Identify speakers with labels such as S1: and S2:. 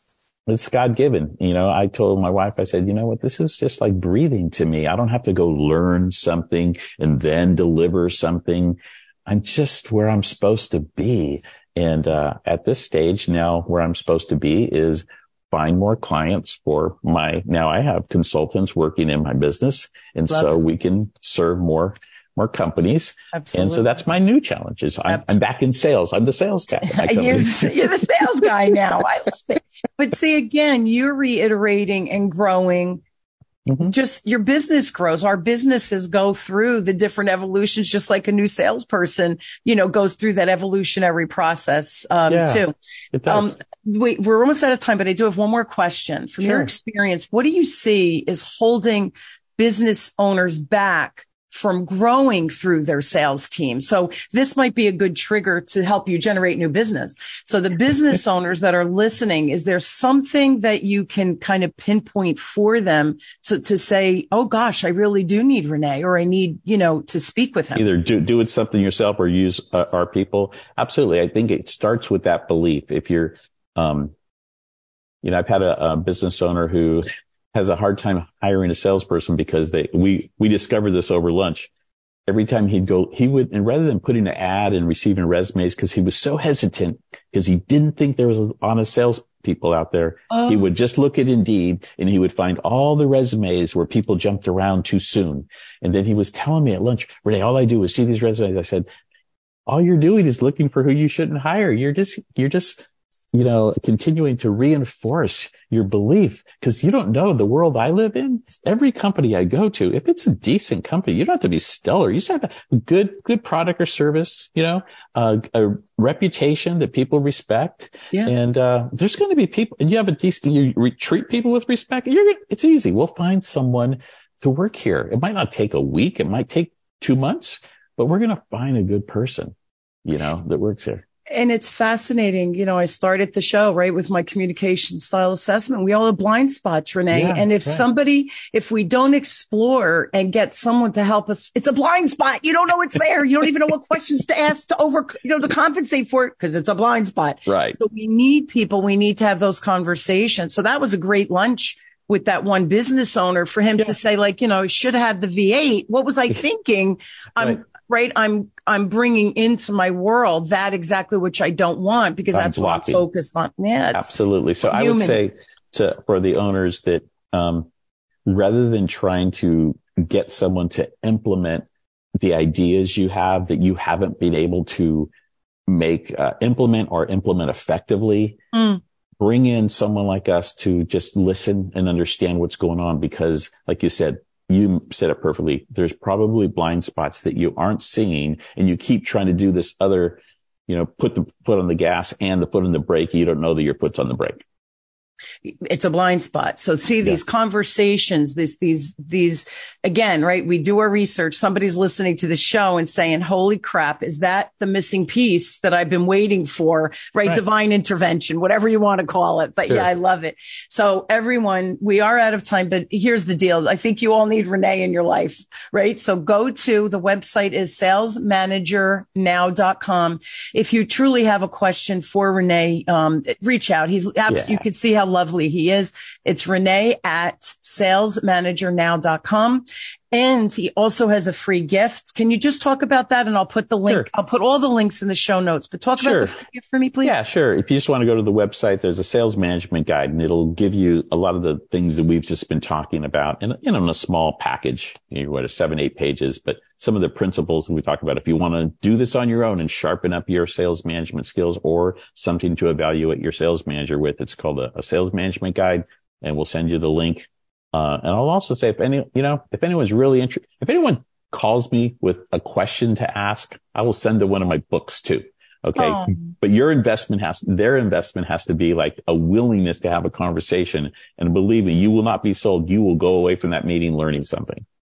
S1: it's God given. You know, I told my wife, I said, you know what? This is just like breathing to me. I don't have to go learn something and then deliver something. I'm just where I'm supposed to be. And uh, at this stage now, where I'm supposed to be is find more clients for my. Now I have consultants working in my business, and Love. so we can serve more more companies. Absolutely. And so that's my new challenge is I'm, I'm back in sales. I'm the sales guy.
S2: you're, the, you're, the, sales guy now. I love it. But see, again, you're reiterating and growing mm-hmm. just your business grows. Our businesses go through the different evolutions, just like a new salesperson, you know, goes through that evolutionary process, um, yeah, too.
S1: It does. Um,
S2: we, we're almost out of time, but I do have one more question from sure. your experience. What do you see is holding business owners back from growing through their sales team. So this might be a good trigger to help you generate new business. So the business owners that are listening, is there something that you can kind of pinpoint for them so to say, Oh gosh, I really do need Rene or I need, you know, to speak with him.
S1: Either do, do it something yourself or use uh, our people. Absolutely. I think it starts with that belief. If you're, um, you know, I've had a, a business owner who has a hard time hiring a salesperson because they, we, we discovered this over lunch. Every time he'd go, he would, and rather than putting an ad and receiving resumes, because he was so hesitant, because he didn't think there was honest salespeople out there, oh. he would just look at Indeed and he would find all the resumes where people jumped around too soon. And then he was telling me at lunch, Rene, all I do is see these resumes. I said, all you're doing is looking for who you shouldn't hire. You're just, you're just you know, continuing to reinforce your belief because you don't know the world I live in. Every company I go to, if it's a decent company, you don't have to be stellar. You just have a good, good product or service, you know, uh, a reputation that people respect. Yeah. And, uh, there's going to be people and you have a decent, you treat people with respect. You're, it's easy. We'll find someone to work here. It might not take a week. It might take two months, but we're going to find a good person, you know, that works here
S2: and it's fascinating. You know, I started the show right with my communication style assessment. We all have blind spots, Rene. Yeah, and if right. somebody, if we don't explore and get someone to help us, it's a blind spot. You don't know it's there. You don't even know what questions to ask to over, you know, to compensate for it because it's a blind spot.
S1: Right.
S2: So we need people. We need to have those conversations. So that was a great lunch with that one business owner for him yeah. to say like, you know, he should have had the V8. What was I thinking? I'm, right right? I'm, I'm bringing into my world that exactly which I don't want because I'm that's blocking. what I'm focused on. Yeah.
S1: Absolutely. So I would say to, for the owners that, um, rather than trying to get someone to implement the ideas you have that you haven't been able to make, uh, implement or implement effectively, mm. bring in someone like us to just listen and understand what's going on because like you said, you said it perfectly. There's probably blind spots that you aren't seeing and you keep trying to do this other, you know, put the foot on the gas and the foot on the brake. You don't know that your foot's on the brake
S2: it's a blind spot. So see these conversations, these, these, these, again, right? We do our research. Somebody's listening to the show and saying, holy crap, is that the missing piece that I've been waiting for? Right. right. Divine intervention, whatever you want to call it. But sure. yeah, I love it. So everyone, we are out of time, but here's the deal. I think you all need Rene in your life, right? So go to the website is salesmanagernow.com. If you truly have a question for Rene, um, reach out. He's, yeah. you can see how lovely he is. It's Rene at salesmanagernow.com. And he also has a free gift. Can you just talk about that? And I'll put the link, sure. I'll put all the links in the show notes, but talk sure. about the free gift for me, please.
S1: Yeah, sure. If you just want to go to the website, there's a sales management guide and it'll give you a lot of the things that we've just been talking about in, in a small package, you know, what, seven, eight pages, but some of the principles that we talk about. If you want to do this on your own and sharpen up your sales management skills or something to evaluate your sales manager with, it's called a, a sales management guide and we'll send you the link uh, and I'll also say if any, you know, if anyone's really interested, if anyone calls me with a question to ask, I will send to one of my books too. Okay. Oh. But your investment has, their investment has to be like a willingness to have a conversation. And believe me, you will not be sold. You will go away from that meeting learning something.